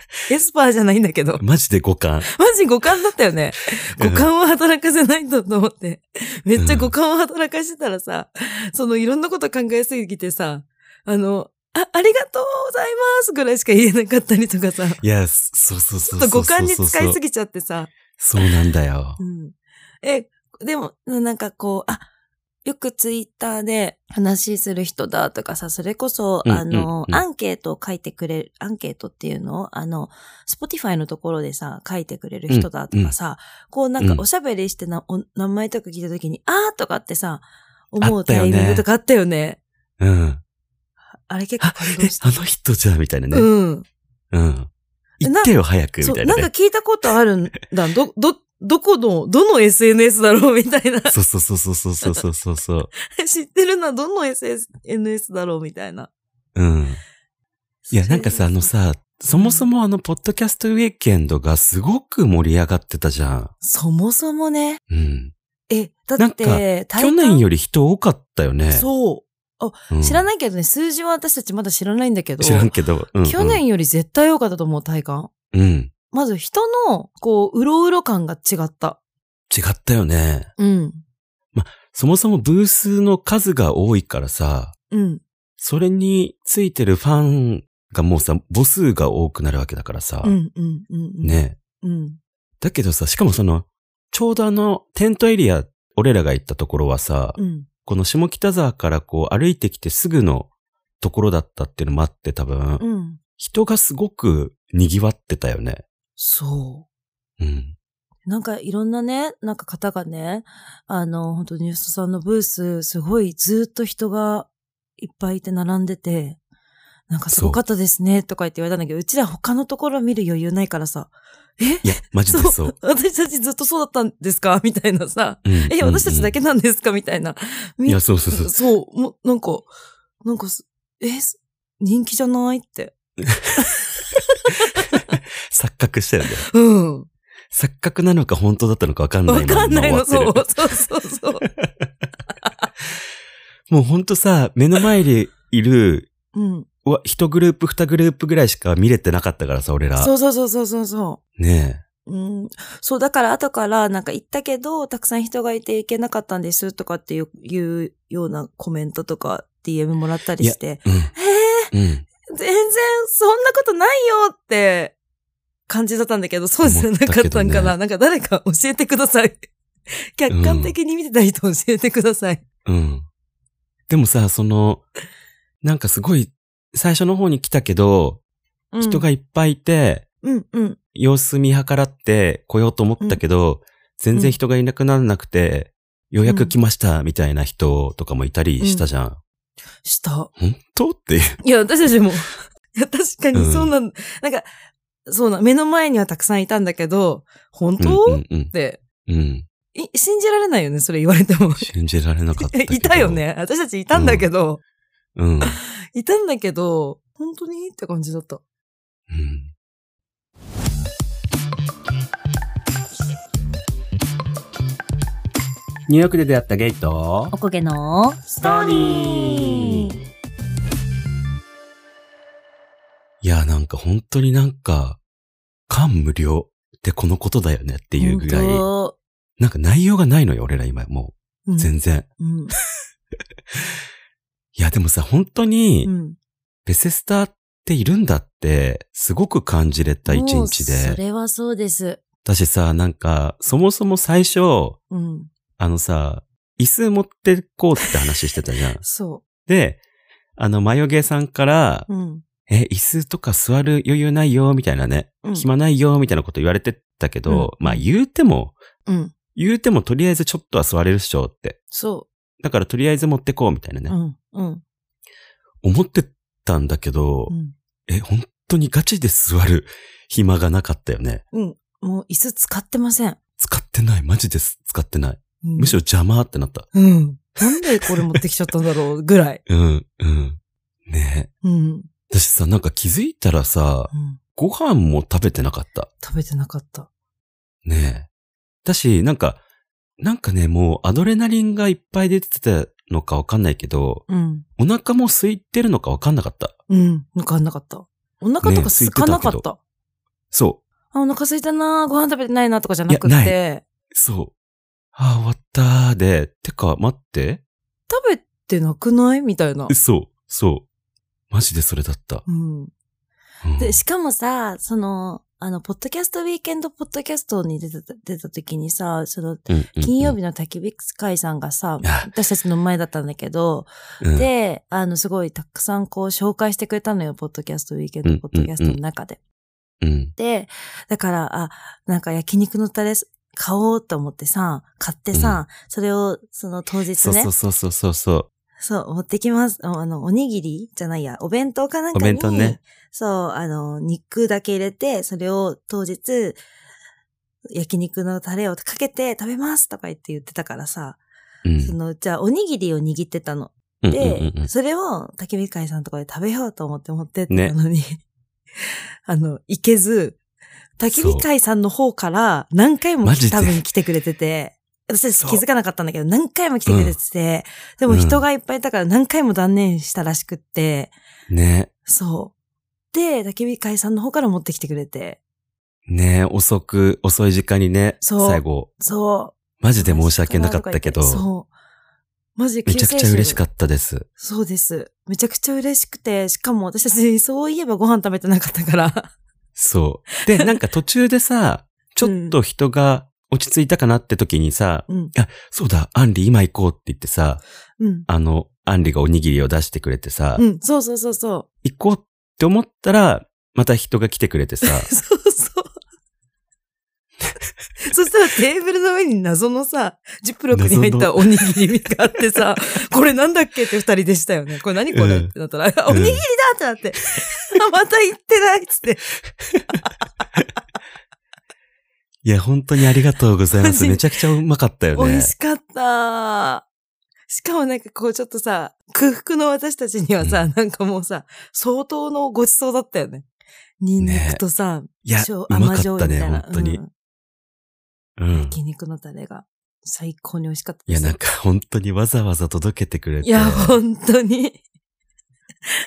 エスパーじゃないんだけど。マジで五感。マジ五感だったよね。うん五感を働かせないとと思って。めっちゃ五感を働かしてたらさ、そのいろんなこと考えすぎてさ、あの、あ、ありがとうございますぐらいしか言えなかったりとかさ、ちいや、そうそうそうそうょそうっそとう。五感に使いすぎ。ぎちゃってさ、そうなんだよう。ん。え、でも、なんかこう、あ、よくツイッターで話する人だとかさ、それこそ、うんあのう、んうんアンケートを書いてくれる、アンケートっていうのを、あの、スポティファイのところでさ、書いてくれる人だとかさ、こうなんかうんおしゃべりしてな、お名前とか聞いたときに、あーとかってさ、思あうったタよイねミングとかあったよね。うん。あれ結構あ感動えし、た。あの人じゃ、みたいな ね。うん。うん。え言なってよ、早く、みそう、たいななんかね。聞いたことあるんだ。ど、 ど、どこの、どの SNS だろうみたいな。そうそうそうそうそうそうそうそうそう。 知ってるのはどの SNS だろうみたいな。うん。いや、なんかさ、あの、さ、そもそもあの、ポッドキャストウィーケンドがすごく盛り上がってたじゃん。そもそもね、うん。え、だなっんかて、去年より、り人多かったよね。そうう。知らいないけどね、数字は私たちまだ知らないんだけど、知らんけど。うんうん去年より絶対多かったと思う、体感。うん。まず人の、こう、うろうろ感が違った。違ったよね。うん。そもそもブースの数が多いからさ、うん。それについてるファンがもうさ、母数が多くなるわけだからさ、うん。うん。うん。ね。うん。うん。だけどさ、しかもその、ちょうどあの、テントエリア、俺らが行ったところはさ、うん。この下北沢からこう歩いてきてすぐのところだったっていうのもあって多分、うん。人がすごく賑わってたよね。そう。うん。なんかいろんなね、なんか方がね、あの、本当ニュースさんのブース、すごいずーっと人がいっぱいいて並んでて、なんかすごかったですね、とか言って言われたんだけど、うちら他のところ見る余裕ないからさ、 いや、マジでそう。私たちずっとそうだったんですかみたいなさ、うんえ、うん私たちだけなんですかみたいな。うんみいや、そうそうそう。そう、もう、なんか、なんかす、え、す人気じゃないって。錯覚したよね。うん。錯覚なのか本当だったのかわかんないわかんないの、まま終そうわってる。そうそうそう。 もう本当さ、目の前にいる、うん。うわ、一グループ、二グループぐらいしか見れてなかったからさ、俺ら。そうそうそうそうそうそう。ねうん、そう、だから後から、なんか行ったけど、たくさん人がいて行けなかったんですとかっていういうようなコメントとか DM もらったりして、え。えー、うん。うん。全然そんなことないよって感じだったんだけど、そうじゃなかったんかな、なんか誰か教えてください。客観的に見てた人教えてください。うん。でもさ、その、なんかすごい、最初の方に来たけど、うん人がいっぱいいて、うん、うん。様子見計らって来ようと思ったけど、全然人がいなくならなくて、ようやく来ました、みたいな人とかもいたりしたじゃん。した。本当っていう。いや、私たちも、いや、確かにそうなん、なんか、そうな、目の前にはたくさんいたんだけど、本当、うんうんって、うん。うん。い、信じられないよね、それ言われても。信じられなかったけ ど。いたよ。ね。私たちいたんだけど、うん。うんいたんだけど、本当にって感じだった。ニューヨークで出会ったゲイとおこげのストーリーいや、なんか本当になんか、感無量ってこのことだよねっていうぐらい、本なんか内容がないのよ、俺ら今も当う。全然。うん。いや、でもさ、本当うに、ん。ベセスターっているんだって、すごく感じれた一もう日そで。れはそうです。私さ、なんか、そもそも最初、うん。。あのさ、椅子持ってこうって話してたじゃん そで、あの、マヨゲーさんからう。、うん。え、椅子とか座る余裕ないよ、みたいなね、うん暇ないよ、みたいなこと言われてたけど、うんまあ言うても、うん。言うてもとりあえずちょっとは座れるっしょって。そだからとりあえず持ってこう、みたいなう。ね、うん。うん。思ってたんだけど、うん。え、本当にガチで座る暇がなかったよね。もう椅子使ってません。使ってない、マジです。使ってない。うんむしろ邪魔ってなった。うん。なんでこれ持ってきちゃったんだろうぐらい。うん、うん。ねえ。うん。私さ、なんか気づいたらさ、うんご飯も食べてなかった。食べてなかった。ねえ。だし、なんか、なんかね、もうアドレナリンがいっぱい出てたのかわかんないけど、うん。お腹も空いてるのかわかんなかった。うん。わかんなかった。お腹ねとえか空かなか空いってた。たそあ、お腹空いたなーご飯食べてないなとかじゃなくいやて、う。そう。ああ、終わったーで、てか、待って。食べてなくないみたいな。そう、そう。マジでそれだった。うん。うんで、しかもさ、その、あの、ポッドキャストウィーケンドポッドキャストに出た、出た時にさ、その、うんうんうん金曜日の焚き火会さんがさ、あ私たちの前だったんだけど、うんで、あの、すごいたくさんこう紹介してくれたのよ、ポッドキャストウィーケンうんうドんポッドキャストの中で。うん。で、だから、あ、なんか焼肉のタレ買おうと思ってさ、買ってさ、それを、その当日ね、そうそうそうそうそう。そう、持ってきます。ああの、おにぎりじゃないや、お弁当かなんかに。お弁当ね。そう、あの、肉だけ入れて、それを当日、焼肉のタレをかけて食べますとか言って言ってたからさ、うん。その、じゃあおにぎりを握ってたの。うんうんでうんうん、それを焚き火会さんのとこで食べようと思って持ってったのに、 あの、行けず、焚き火会さんの方から何回もマジで多分来てくれてて、私たちそう気づかなかったんだけど何回も来てくれてて、でもうん人がいっぱいいたから何回も断念したらしくって、ね。そう。で、焚き火会さんの方から持ってきてくれて、ね遅く、遅い時間にね、そう最後、そう。マジで申し訳なかったけど、そう。マジめちゃくちゃ嬉しかった。ったです。そうです。めちゃくちゃ嬉しくて、しかも私たち そういえばご飯食べてなかったから。 そう。で、なんか途中でさ、ちょっと人が落ち着いたかなって時にさ、うん。そうだ、アンリ今行こうって言ってさ、うん。あの、アンリがおにぎりを出してくれてさ、うん。そうそうそう そ行こうって思ったら、また人が来てくれ てさ、う。そうそう。そしたらテーブルの上に謎のさ、ジップロックに入ったおにぎりがあってさ、 これなんだっけって二人でしたよね。これ何これ、うんってなったら、あ おにぎりだってなって、あまた行ってないっつって。いや、本当にありがとうございまマす。ジめちゃくちゃうまかったよ美ね味。しかった。しかもなんかこうちょっとさ、空腹の私たちにはさ、なんかもうさ、相当のごちそうだったよね。ニンニクとさ、いや、醤うまかったね、本当にう。んうん。焼肉のタレが最高に美味しかったいでや、す。なんか本当にわざわざ届けてくれて。いや、本当に。